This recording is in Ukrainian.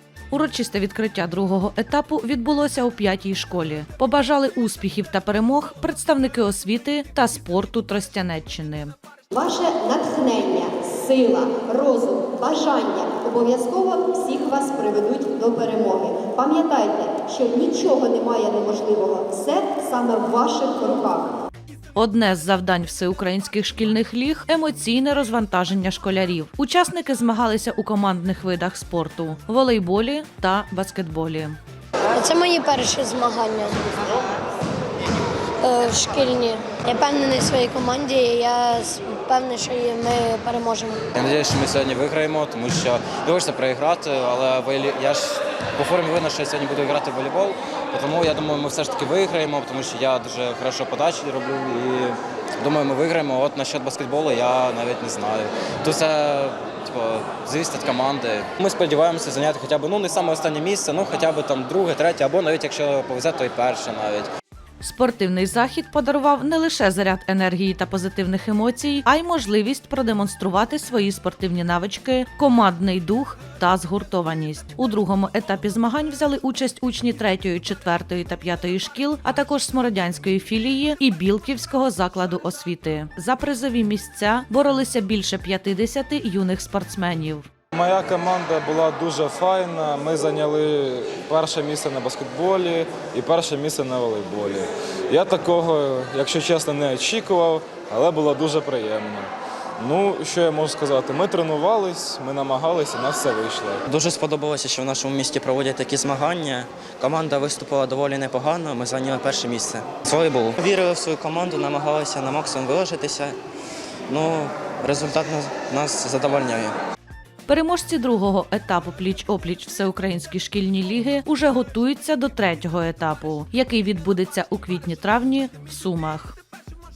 Урочисте відкриття другого етапу відбулося у п'ятій школі. Побажали успіхів та перемог представники освіти та спорту Тростянеччини. Ваше натхнення, сила, розум, бажання обов'язково всіх вас приведуть до перемоги. Пам'ятайте, що нічого немає неможливого, все саме в ваших руках. Одне з завдань всеукраїнських шкільних ліг емоційне розвантаження школярів. Учасники змагалися у командних видах спорту волейболі та баскетболі. Це мої перші змагання шкільні. Я впевнений в своїй команді. і Я впевнений, що ми переможемо. Я сподіваюся, що ми сьогодні виграємо, тому що хочеться проіграти, але я ж по формі видно, що я сьогодні буду грати в волейбол. Тому я думаю, ми все ж таки виграємо, тому що я дуже хорошо подачі роблю і думаю, ми виграємо. От насчет баскетболу я навіть не знаю. Тут все типу, зависить команди. Ми сподіваємося зайняти хоча б ну не саме останнє місце, ну хоча б там друге, третє, або навіть якщо повезе, то і перше навіть. Спортивний захід подарував не лише заряд енергії та позитивних емоцій, а й можливість продемонструвати свої спортивні навички, командний дух та згуртованість. У другому етапі змагань взяли участь учні 3, 4 та 5 шкіл, а також Смородянської філії і Білківського закладу освіти. За призові місця боролися більше 50 юних спортсменів. Моя команда була дуже файна. Ми зайняли перше місце на баскетболі і перше місце на волейболі. Я такого, якщо чесно, не очікував, але було дуже приємно. Ну, що я можу сказати? Ми тренувались, ми намагалися, і нас все вийшло. Дуже сподобалося, що в нашому місті проводять такі змагання. Команда виступила доволі непогано. Ми зайняли перше місце. Волейбол. Вірили в свою команду, намагалися на максимум виложитися. Ну, результат нас задовольняє. Переможці другого етапу пліч-опліч всеукраїнські шкільні ліги уже готуються до третього етапу, який відбудеться у квітні-травні в Сумах.